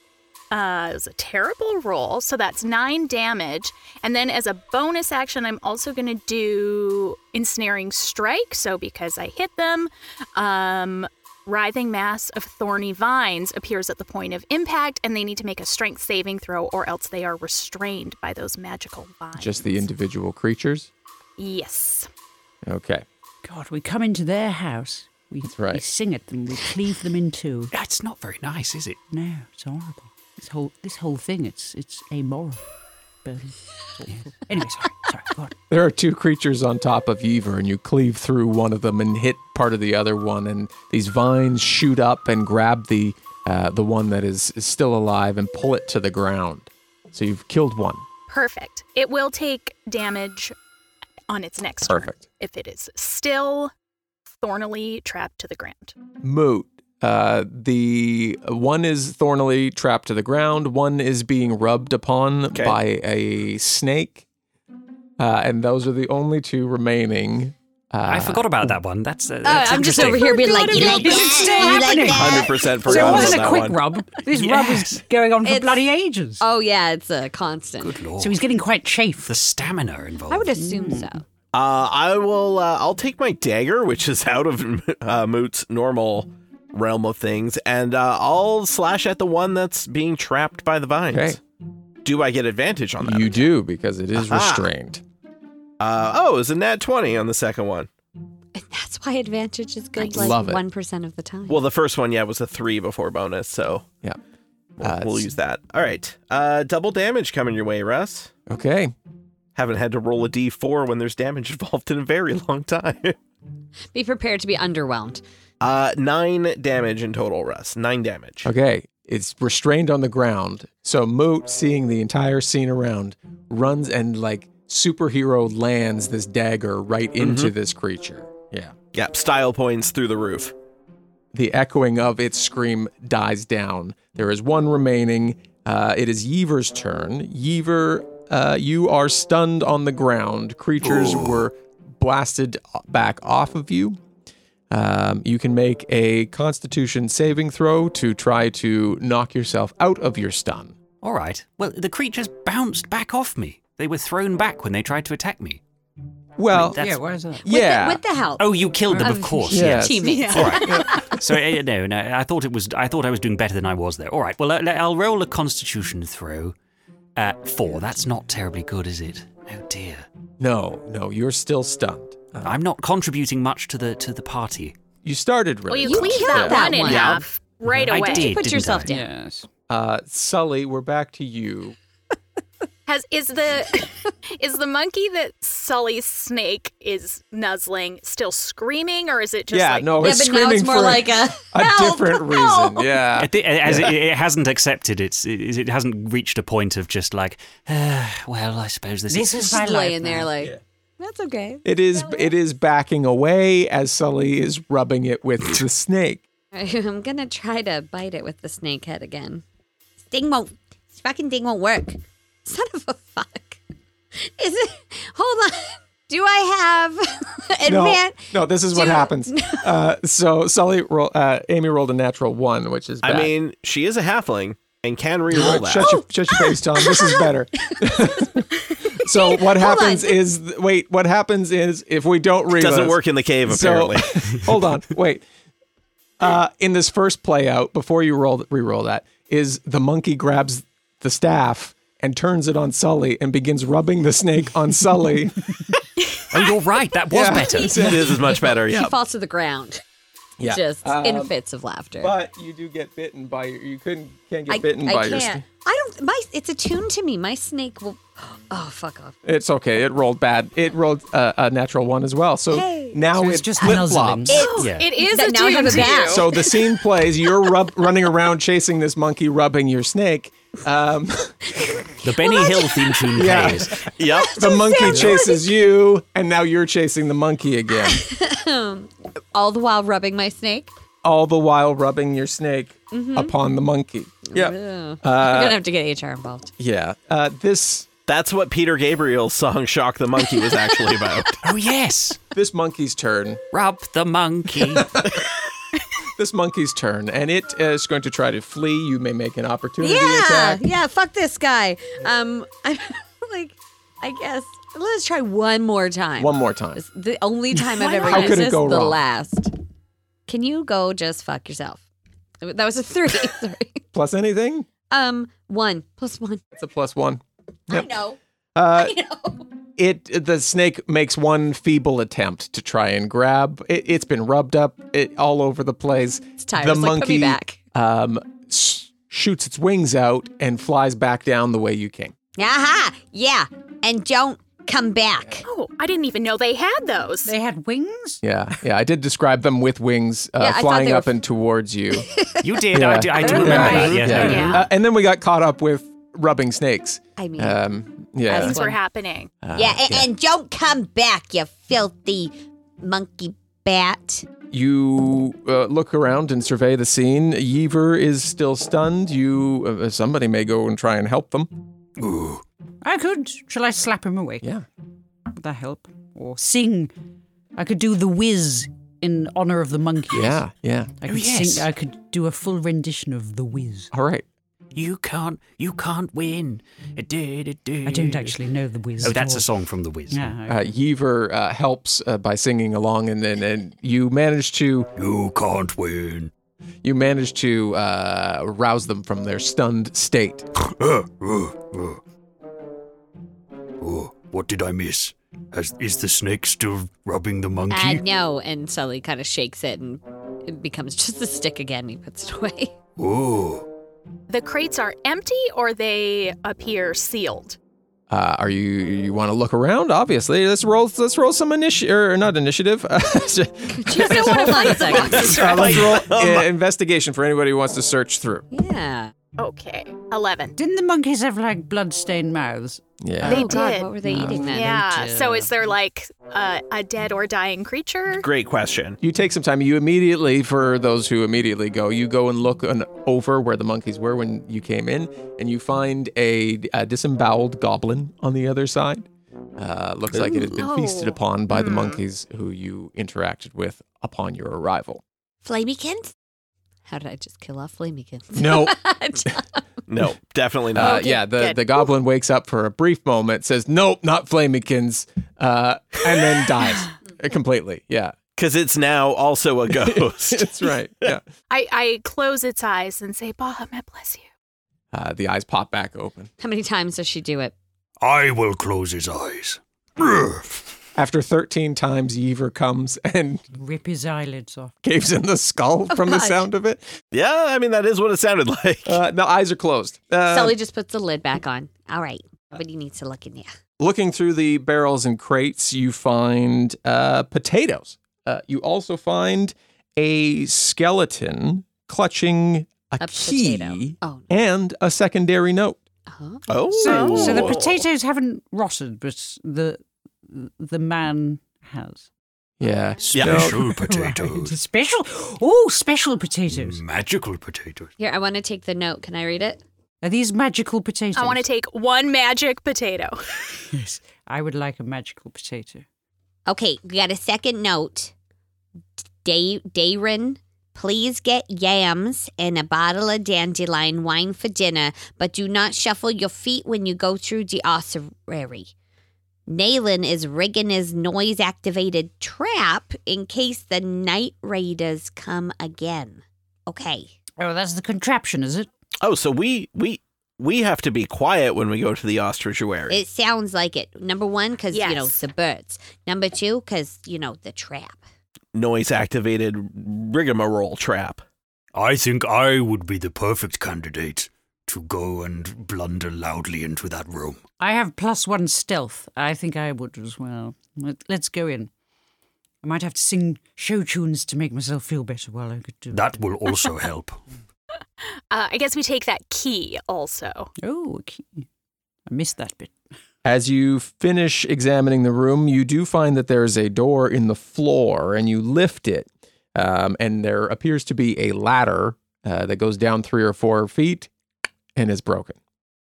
Uh, it was a terrible roll, so that's nine damage. And then as a bonus action, I'm also going to do Ensnaring Strike. So because I hit them, um, Writhing Mass of Thorny Vines appears at the point of impact, and they need to make a Strength saving throw, or else they are restrained by those magical vines. Just the individual creatures. Yes. Okay. God, we come into their house. We, we right. sing at them. We cleave them in two. That's not very nice, is it? No, it's horrible. This whole this whole thing, it's it's amoral. But it's awful. anyway, sorry, sorry. Go on. There are two creatures on top of Yeaver, and you cleave through one of them and hit part of the other one, and these vines shoot up and grab the uh, the one that is, is still alive and pull it to the ground. So you've killed one. Perfect. It will take damage on its next Perfect. turn if it is still thornily trapped to the ground. Moot. Uh, the one is thornily trapped to the ground. One is being rubbed upon Okay. by a snake, uh, and those are the only two remaining. Uh, I forgot about that one. That's, uh, Oh, that's I'm just interesting. over here being like, you like Is it that? still You like happening? Hundred that? percent forgot So it about wasn't a that quick one. rub. This rub is going on for It's- bloody ages. Oh yeah, it's a constant. Good lord. so he's getting Mm. quite chafed. the stamina involved. I would assume so. Uh, I will. Uh, I'll take my dagger, which is out of uh, Moot's normal realm of things, and uh, I'll slash at the one that's being trapped by the vines. Okay. Do I get advantage on that? you do because it is Aha. restrained. Uh, oh, it's a nat twenty on the second one. And that's why advantage is good. I like love it. one percent of the time. Well, the first one, yeah, was a three before bonus, so Yeah. we'll, Uh, we'll it's- use that. All right. Uh, double damage coming your way, Russ. Okay. Haven't had to roll a d4 when there's damage involved in a very long time. be prepared to be underwhelmed. Uh, nine damage in total, Russ. Nine damage. Okay. It's restrained on the ground. So Moot, seeing the entire scene around, runs and like superhero lands this dagger right into this creature. Yeah. Yep. Style points through the roof. The echoing of its scream dies down. There is one remaining. Uh, it is Yeaver's turn. Yeaver, uh, you are stunned on the ground. Creatures were blasted back off of you. Um, you can make a Constitution saving throw to try to knock yourself out of your stun. All right. Well, the creatures bounced back off me. They were thrown back when they tried to attack me. Well, That's- yeah, why is that? With yeah. The, with the help. Oh, you killed them, of Of course. your Yes. teammates. All right. so uh, no, no. I thought it was. I thought I was doing better than I was there. All right. Well, uh, I'll roll a Constitution throw. Uh, four. That's not terribly good, is it? Oh dear. No, no, you're still stunned. Uh, I'm not contributing much to the to the party. You started Well, really you You well. cleave killed that, that one in one. Yeah. half right I away. did. Put didn't yourself I? down. Yes. Uh, Sully, we're back to you. Has is the is the monkey that Sully's snake is nuzzling still screaming, or is it just yeah, like no, Yeah, it's but now screaming it's more for like a, a help, different help. reason. Yeah. I thi- as it, it hasn't accepted its, it, it hasn't reached a point of just like, "Ah, well, I suppose this, This is Just my life laying now. there like that's okay. It is it is backing away as Sully is rubbing it with the snake. I'm gonna try to bite it with the snake head again. This thing won't. This fucking thing won't work. Son of a fuck. Is it? Hold on. Do I have advan- no, no, this is what Dude. happens. Uh, so Sully, roll, uh, Amy rolled a natural one, which is. Bad. I mean, she Oh. is a halfling and can reroll that. shut your shut your face, Tom. This is better. So Hold what happens on. is th- wait, what happens is if we don't read Doesn't work in the cave apparently. So, hold on, wait. Uh, in this first play out, before you roll re-roll that, is the monkey grabs the staff and turns it on Sully and begins rubbing the snake on Sully. Oh, you're right. That was better. this is much better. He Yeah. falls to the ground. Yeah. Just in Um, fits of laughter. but you do get bitten by your, you couldn't can't get I, bitten I by your can't. snake. I don't. My it's attuned to me. My snake will. Oh fuck off. It's okay. It rolled bad. It rolled uh, a natural one as well. So now So it it's just flip nuzzling. flops. Yeah. It is That a now I have tune a to you. bat. So the scene plays. You're rub- running around chasing this monkey, rubbing your snake. Um, The Benny Hill theme tune Yeah. plays. Yep. the monkey chases you, and now you're chasing the monkey again, All the while rubbing my snake. Mm-hmm. all the while rubbing your snake Hmm. upon the monkey. Yeah, Uh, Ugh. You're gonna have to get HR involved. yeah. Uh, this That's what Peter Gabriel's song Shock the Monkey was actually about. Oh yes, this monkey's turn. rub the monkey. This monkey's turn, and it is going to try to flee. You may make an opportunity Yeah, attack. yeah. Fuck this guy. Um, I'm like, I guess let's try one more time. One more time. It's the only time I've ever How used could it this. go the wrong? last. Can you go just fuck yourself? That was a three. Sorry. Plus anything? Um, one plus one. It's a plus one. Yep. I know. Uh, I know. it the snake makes one feeble attempt to try and grab it, it's been rubbed up it, all over the place It's tired. the It's like, put me monkey back. um s- shoots its wings out and flies back down the way you came Aha! Yeah, and don't come back. Oh, I didn't even know they had those. They had wings? yeah yeah i did describe them with wings uh, Yeah, I thought flying they were up and towards you You did. Yeah. I do, I do remember that. Yeah. Yeah. Uh, and then we got caught up with rubbing snakes I mean, um yeah Things were happening. yeah, and, and don't come back, you filthy monkey bat. You uh, look around and survey the scene. Yeaver is still stunned. You, uh, somebody may go and try and help them. I could. Shall I slap him awake? Yeah. Would that help? Or sing? I could do the whiz in honor of the monkeys. Yeah, yeah. Oh, I could yes. sing. I could do a full rendition of the whiz. All right. You can't. You can't win. I I don't actually know the whiz. Oh, at that's all. a song from The Wiz. Yeah. Uh, Yeaver uh, helps uh, by singing along, and then and you manage to You can't win. you manage to uh, rouse them from their stunned state. Uh, uh, uh. Oh, what did I miss? Has, is the snake still rubbing the monkey? Uh, no, and Sully kind of shakes it and it becomes just a stick again. He puts it away. Oh, The crates are empty or they appear sealed. Uh, are you you want to look around? Obviously, let's roll let's roll some initiative or not initiative. Uh, Just hold on a second. let's roll uh, investigation for anybody who wants to search through. Yeah. Okay, 11. Didn't the monkeys have like blood-stained mouths? Yeah. They oh God, did. what were they eating then? Yeah, so is there like uh, a dead or dying creature? Great question. You take some time. You immediately, for those who immediately go, you go and look on over where the monkeys were when you came in, and you find a, a disemboweled goblin on the other side. Uh, looks like it had been feasted Ooh. upon by the Hmm. monkeys who you interacted with upon your arrival. Flamykins? How did I just kill off Flamykins? No. No, definitely Uh, not. yeah, the, good. the goblin wakes up for a brief moment, says, Nope, not Flamekins, uh, and then dies completely. Yeah, Because it's now also a ghost. that's right. Yeah. I, I close its eyes and say, Bahamut bless you. Uh, the eyes pop back open. How many times does she do it? I will close his eyes. After 13 times, Yeaver comes and Rip his eyelids off. caves in the skull from the gosh. sound of it. yeah, I mean, that is what it sounded like. Uh, the eyes are closed. Uh, Sully just puts the lid back on. All right. Nobody needs to look in there. looking through the barrels and crates, you find uh, potatoes. Uh, you also find a skeleton clutching a, A key potato. Oh, no. and a secondary note. Uh-huh. oh. So, so the Ooh. potatoes haven't rotted, but the the man has. Yeah. Yeah. Special Right. potatoes. Special. Oh, special potatoes. Magical potatoes. Here, I want to take the note. Can I read it? Are these magical potatoes? I want to take one magic potato. Yes. I would like a magical potato. Okay, we got a second note. Day- Dayrin, please get yams and a bottle of dandelion wine for dinner, but do not shuffle your feet when you go through the ossuary. Nalen is rigging his noise activated trap in case the night raiders come again. Okay. Oh, that's the contraption, is it? Oh, so we we we have to be quiet when we go to the ostrichuary. It sounds like it. Number one, because, you know, Yes. the birds. Number two, because, you know, the trap. Noise activated rigmarole trap. I think I would be the perfect candidate to go and blunder loudly into that room. I have plus one stealth. I think I would as well. Let- Let's go in. I might have to sing show tunes to make myself feel better while I could do That will also help. Uh, I guess we take that key also. Oh, okay. I missed that bit. As you finish examining the room, you do find that there is a door in the floor, and you lift it, um, and there appears to be a ladder uh, that goes down three or four feet and is broken.